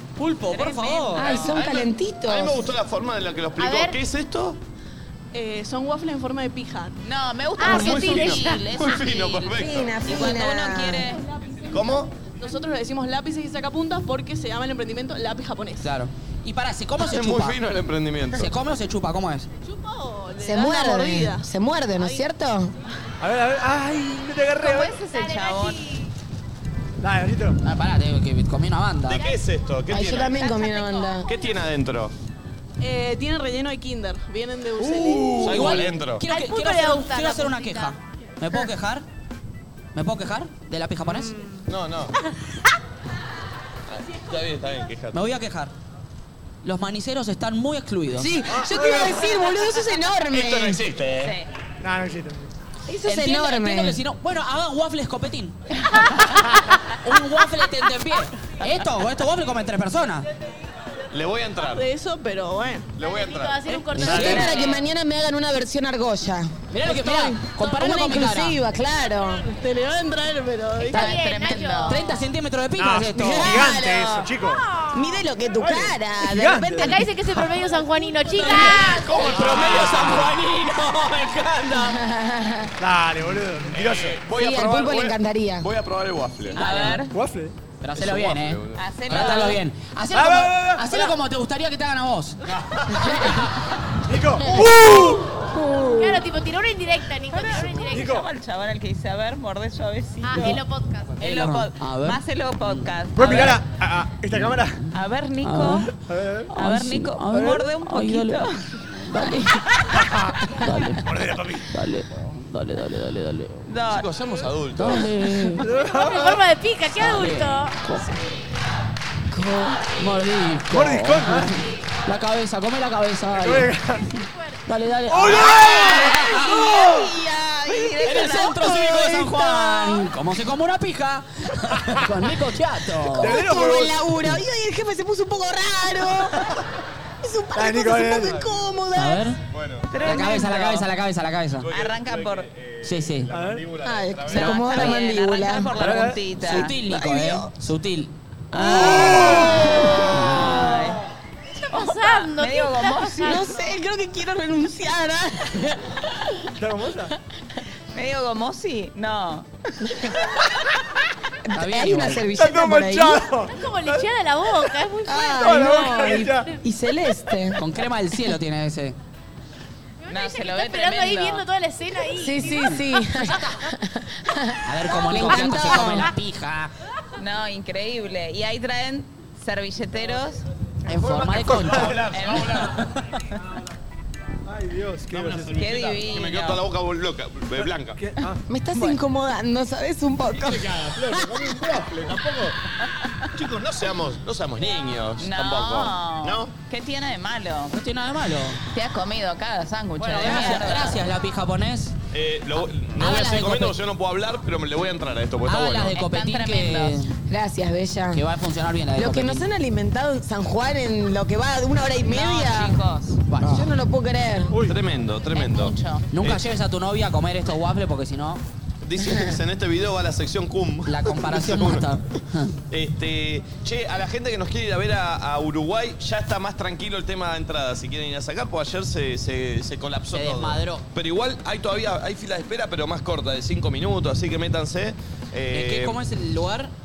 Pulpo, por favor. Ay, Ay, son me- calentitos. Oh. A mí me gustó la forma en la que lo explicó. ver. ¿Qué es esto? Eh, son waffles en forma de pija. No, me gusta Ah, porque qué es fino. sutil, es Muy fino, sutil. perfecto. Fina, Y fina. cuando uno quiere... ¿Cómo? Nosotros le decimos lápices y sacapuntas porque se llama el emprendimiento lápiz japonés. Claro. Y pará, ¿se come o se Es chupa? muy fino el emprendimiento. ¿Se come o se chupa? ¿Cómo es? Se dan la muerde. mordida. Se muerde, ¿no es cierto? A ver, a ah, ver. ¡Ay! No te agarré. ¿Cómo es ese chabón? Dale, Nachito. Ah, pará, tengo que comí una banda. ¿De qué es esto? ¿Qué Ay, yo tiene? también comí una banda. ¿Qué tiene adentro? Eh, tienen relleno de kinder. Vienen de Uceli. Soy Igual, adentro. Quiero, Al que- pulpo quiero le hacer, un- gusta quiero la hacer una puntita. queja. ¿Me puedo quejar? ¿Me puedo quejar de lápiz japonés? Mm. No, no. Está bien, está bien, quejate. Me voy a quejar. Los maniceros están muy excluidos. Sí, yo te iba a decir, boludo, eso es enorme. Esto no existe, ¿eh? No, no existe. Eso es Entiendo- enorme. entiendo que si no- bueno, hagan waffles copetín. Un waffle tente en pie. Esto, estos waffles comen tres personas. Le voy a entrar. De eso, pero bueno. Le voy a entrar. hacer un Yo estoy para que mañana me hagan una versión argolla. Mirá lo que- Estoy. mirá, comparalo Una con mi cara. inclusiva, claro. Te le va a entrar, pero... Está bien, tremendo. 30 centímetros de pija No, es esto. es gigante eso, chico. Mide lo que tu cara. De gigante. repente Acá dice que es el promedio sanjuanino, chicas. ¡Como el promedio sanjuanino! ¡Me encanta! Eh, Dale, boludo. Mentiroso. Voy Sí, a al probar. pulpo le voy a- encantaría. Voy a probar el waffle. A ver. ¿Waffle? Pero Es hacelo un bien, waffle, ¿eh? boludo. Hacelo. Trátalo bien. Hacelo Ah, Va, como, va, va, va. hacelo como te gustaría que te hagan a vos. Nico. Claro, tipo, tiró una indirecta, Nico. Tiró una ¿Cómo se indirecta. llama el chaval al que dice, a ver, mordé suavecito? Ah, Elo Podcast. Elo Elo. Pod- A ver. Más Elo Podcast. ¿Puedes A mirar ver, a, a- a esta cámara? A ver, A Nico. ver. A ver, a ver. A Ay, ver, sí. Nico. A ver. Morde un Ay, dale. poquito. Dale. Dale. Mordela, papi. Dale. Dale, dale, dale, dale. No. Chicos, somos adultos. Dale. En forma de pica, qué adulto. Mordisco. Mordisco. La cabeza, come la cabeza. Dale, Yo dale. dale. ¡Oh, no! Ay, ay, En el directo a la centro cívico de San boca. Juan. ¿Cómo se come una pija? Con Nico Chiato. Te veo Justo por hubo vos. el laburo. Y hoy el jefe se puso un poco raro. Es un par Dale, de Nico, cosas un dale, poco dale. A incómodas. ver. Bueno. La cabeza, la cabeza, la cabeza, la cabeza. Arranca por. Sí, sí. A ver. Ay, se No, acomoda está la bien, mandíbula. arrancar por Pará, la pará. puntita. Sutil, Nico, eh. Sutil. Ay. ¿Qué está pasando? Medio ¿Qué está gomoso. pasando? No sé, creo que quiero renunciar. ah. ¿Está hermosa? ¿Medio gomosi? No. Está bien. Hay una igual. Está servilleta todo por ahí. manchado. Es como lechada la boca, es muy fuerte. Toda la Ay, boca no, hecha. y, y celeste. Con crema del cielo tiene ese. Me No, parece se que lo está ve esperando tremendo. ahí viendo toda la escena ahí. Sí, sí, sí. A ver cómo Le Nico Chiato se encantó. come la pija. No, increíble. Y ahí traen servilleteros. En forma de concha. Eh, Ay, Dios, qué gracioso. Qué Que me quedó toda la divino. boca bol- loca, eh, blanca. ¿Qué? Ah. Me estás incomodando, ¿sabes? Un poco. Chicos, no seamos, no seamos niños No. tampoco. ¿No? ¿Qué tiene de malo? No tiene nada de malo. Te has comido cada sándwich. Bueno, de gracias, mierda. gracias, lápiz japonés. Eh, lo- no voy a Hágalas de seguir copete. comiendo porque yo no puedo hablar, pero me le voy a entrar a esto porque Hagan está las de bueno. copetín Están que, tremendos. Gracias, Bella. que va a funcionar bien la de Lo que copetín. nos han alimentado en San Juan en lo que va de una hora y media. No, chicos. Bueno, yo no lo puedo Ah. creer. Tremendo, tremendo. Mucho. Nunca Eh, lleves a tu novia a comer estos waffles porque si no, Dicen que en este video va la sección cum. la comparación Seguro. mata. Este, che, a la gente que nos quiere ir a ver a, a Uruguay, ya está más tranquilo el tema de entrada. Si quieren ir a sacar, pues ayer se, se- se colapsó Se todo. desmadró. Pero igual hay todavía hay fila de espera, pero más corta, de 5 minutos, así que métanse. Eh, ¿Qué- ¿Cómo es el lugar?